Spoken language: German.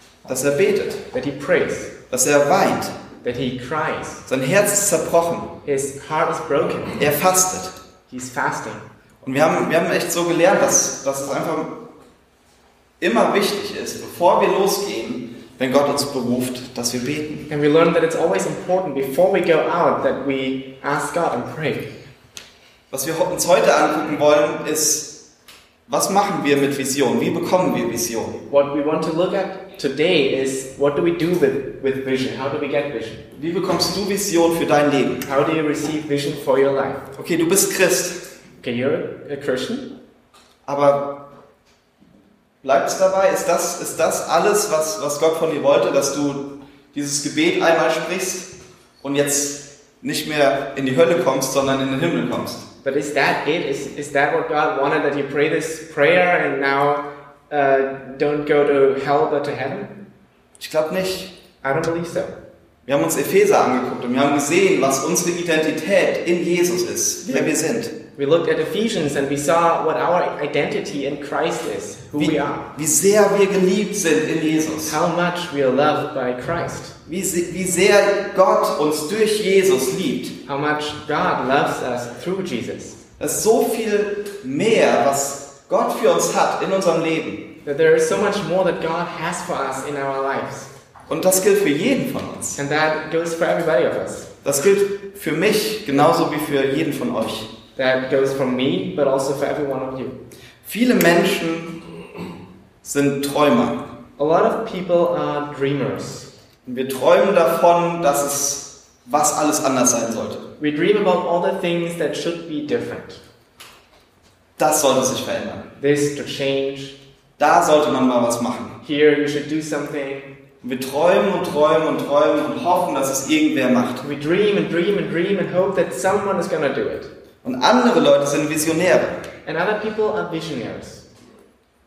dass er betet, that he prays, dass er weint, that he cries. sein Herz ist zerbrochen, His heart is broken. er fastet. He's fasting. Und wir haben, wir haben echt so gelernt, dass, dass es einfach immer wichtig ist, bevor wir losgehen, wenn Gott uns beruft, dass wir beten. And we learned that it's always important before we go out that we ask God and pray. Was wir uns heute angucken wollen, ist, was machen wir mit Vision? Wie bekommen wir Vision? What we want to look at today is what do we do with, with vision? How do we get vision? Wie bekommst du Vision für dein Leben? How do you receive vision for your life? Okay, du bist Christ. Okay, you're a Christian, Aber bleibt es dabei? Ist das, ist das alles, was, was Gott von dir wollte, dass du dieses Gebet einmal sprichst und jetzt nicht mehr in die Hölle kommst, sondern in den Himmel kommst? but is that it? Is, is that what God wanted that you pray this prayer and now uh, don't go to hell but to heaven? Ich glaube nicht. I don't believe so. Wir haben uns Epheser angeguckt und wir haben gesehen, was unsere Identität in Jesus ist, wer wir sind. We looked at Ephesians and we saw what our identity in Christ is, who we Wie, are, wie sehr wir geliebt sind in Jesus. how much we are loved by Christ. Wie, se- wie sehr Gott uns durch Jesus liebt. how much God loves us through Jesus. Das ist so viel mehr, was Gott für uns hat in unserem Leben. That there is so much more that God has for us in our lives. Und das gilt für jeden von uns. And that goes for everybody of us. Das gilt für mich genauso wie für jeden von euch. That goes for me, but also for every one of you. Viele Menschen sind Träumer. A lot of people are dreamers. Wir träumen davon, dass es was alles anders sein sollte. We dream about all the things that should be different. Das sollte sich verändern. This to change. Da sollte man mal was machen. Here you should do something. Wir träumen und träumen und träumen und hoffen, dass es irgendwer macht. We dream and dream and dream and hope that someone is gonna do it. Und andere Leute sind Visionäre. And other people are visionaries.